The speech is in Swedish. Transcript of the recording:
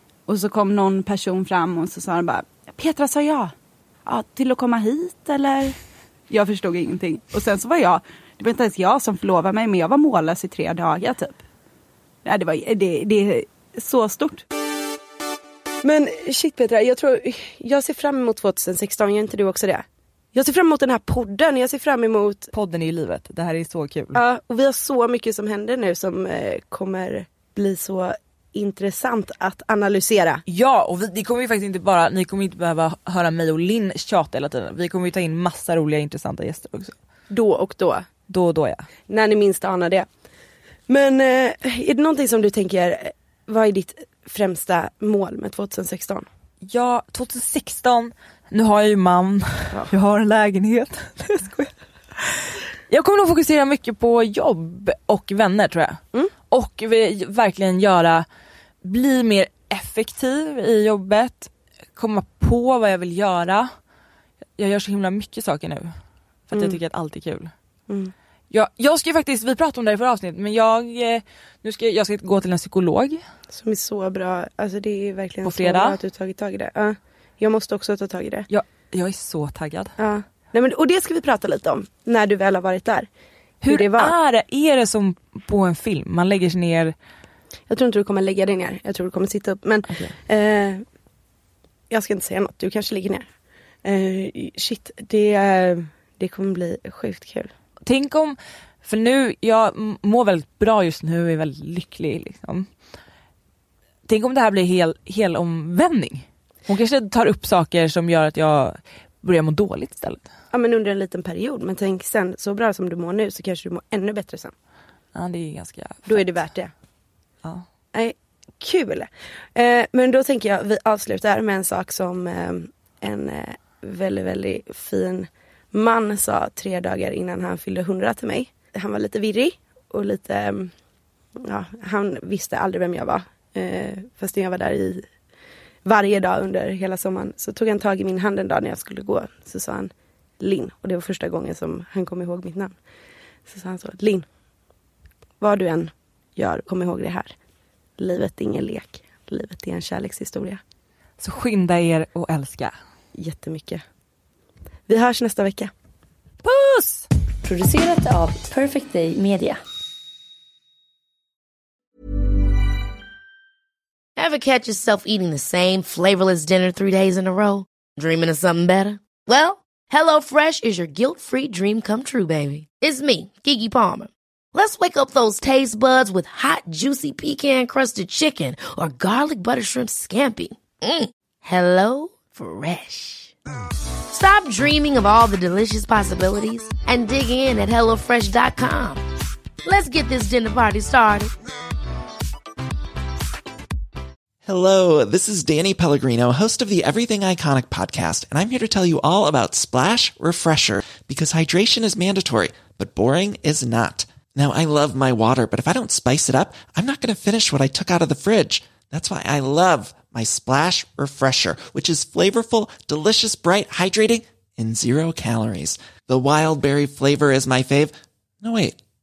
Och så kom någon person fram och så sa han bara Petra sa ja. ja. Till att komma hit eller? Jag förstod ingenting. Och sen så var jag, det var inte ens jag som förlovade mig men jag var mållös i tre dagar typ. Ja, det, var, det, det är så stort. Men shit Petra, jag tror, jag ser fram emot 2016, gör inte du också det? Jag ser fram emot den här podden, jag ser fram emot, Podden är ju livet, det här är så kul. ja, och vi har så mycket som händer nu som eh, kommer bli så intressant att analysera. Ja och vi, det kommer ju faktiskt inte bara, ni kommer inte behöva höra mig och Linn tjata hela tiden. Vi kommer ju ta in massa roliga intressanta gäster också. Då och då, Då och då ja. när ni minst anar det. Men eh, är det någonting som du tänker, eh, vad är ditt främsta mål med 2016? Ja, 2016, nu har jag ju man, jag har en lägenhet. Jag. Jag kommer nog fokusera mycket på jobb och vänner tror jag. Mm. Och vi- verkligen göra, bli mer effektiv i jobbet, komma på vad jag vill göra. Jag gör så himla mycket saker nu. För att jag tycker att allt är kul. Mm. Jag, jag ska faktiskt, vi pratade om det i förra avsnittet, men jag, eh, nu ska, jag ska gå till en psykolog. Som är så bra, alltså det är verkligen På så fredag? bra att du tagit tag i det. Ja. Jag måste också ta tag i det. Jag, jag är så taggad. Ja. Nej, men, och det ska vi prata lite om när du väl har varit där. Hur, det var. är det? Är det som på en film? Man lägger sig ner. Jag tror inte du kommer lägga dig ner, jag tror du kommer sitta upp. Men eh, jag ska inte säga något, du kanske ligger ner. Eh, shit, det, det kommer bli sjukt kul. Tänk om, för nu, jag mår väldigt bra just nu, är väldigt lycklig liksom. Tänk om det här blir hel, hel omvändning. Hon kanske tar upp saker som gör att jag börja må dåligt istället. Ja men under en liten period. Men tänk sen, så bra som du mår nu så kanske du mår ännu bättre sen. Ja det är ganska Då är det värt det. Ja. Nej, kul. Eh, men då tänker jag vi avslutar med en sak som eh, en eh, väldigt, väldigt fin man sa tre dagar innan han fyllde 100 till mig. Han var lite virrig och lite, eh, ja, han visste aldrig vem jag var. Eh, fast jag var där i varje dag under hela sommaren. Så tog han tag i min hand en dag när jag skulle gå. Så sa han Linn. Och det var första gången som han kom ihåg mitt namn. Så sa han så, Linn. Vad du än gör, kom ihåg det här. Livet är ingen lek. Livet är en kärlekshistoria. Så skynda er och älska. Jättemycket. Vi hörs nästa vecka. Puss! Producerat av Perfect Day Media. Ever catch yourself eating the same flavorless dinner three days in a row? Dreaming of something better? Well, hello fresh is your guilt-free dream come true, baby. It's me, Gigi Palmer. Let's wake up those taste buds with hot, juicy pecan-crusted chicken or garlic butter shrimp scampi. Mm. Hello Fresh. Stop dreaming of all the delicious possibilities and dig in at HelloFresh.com. Let's get this dinner party started. Hello, this is Danny Pellegrino, host of the Everything Iconic podcast, and I'm here to tell you all about Splash Refresher because hydration is mandatory, but boring is not. Now, I love my water, but if I don't spice it up, I'm not going to finish what I took out of the fridge. That's why I love my Splash Refresher, which is flavorful, delicious, bright, hydrating, and zero calories. The wild berry flavor is my fave. No, wait,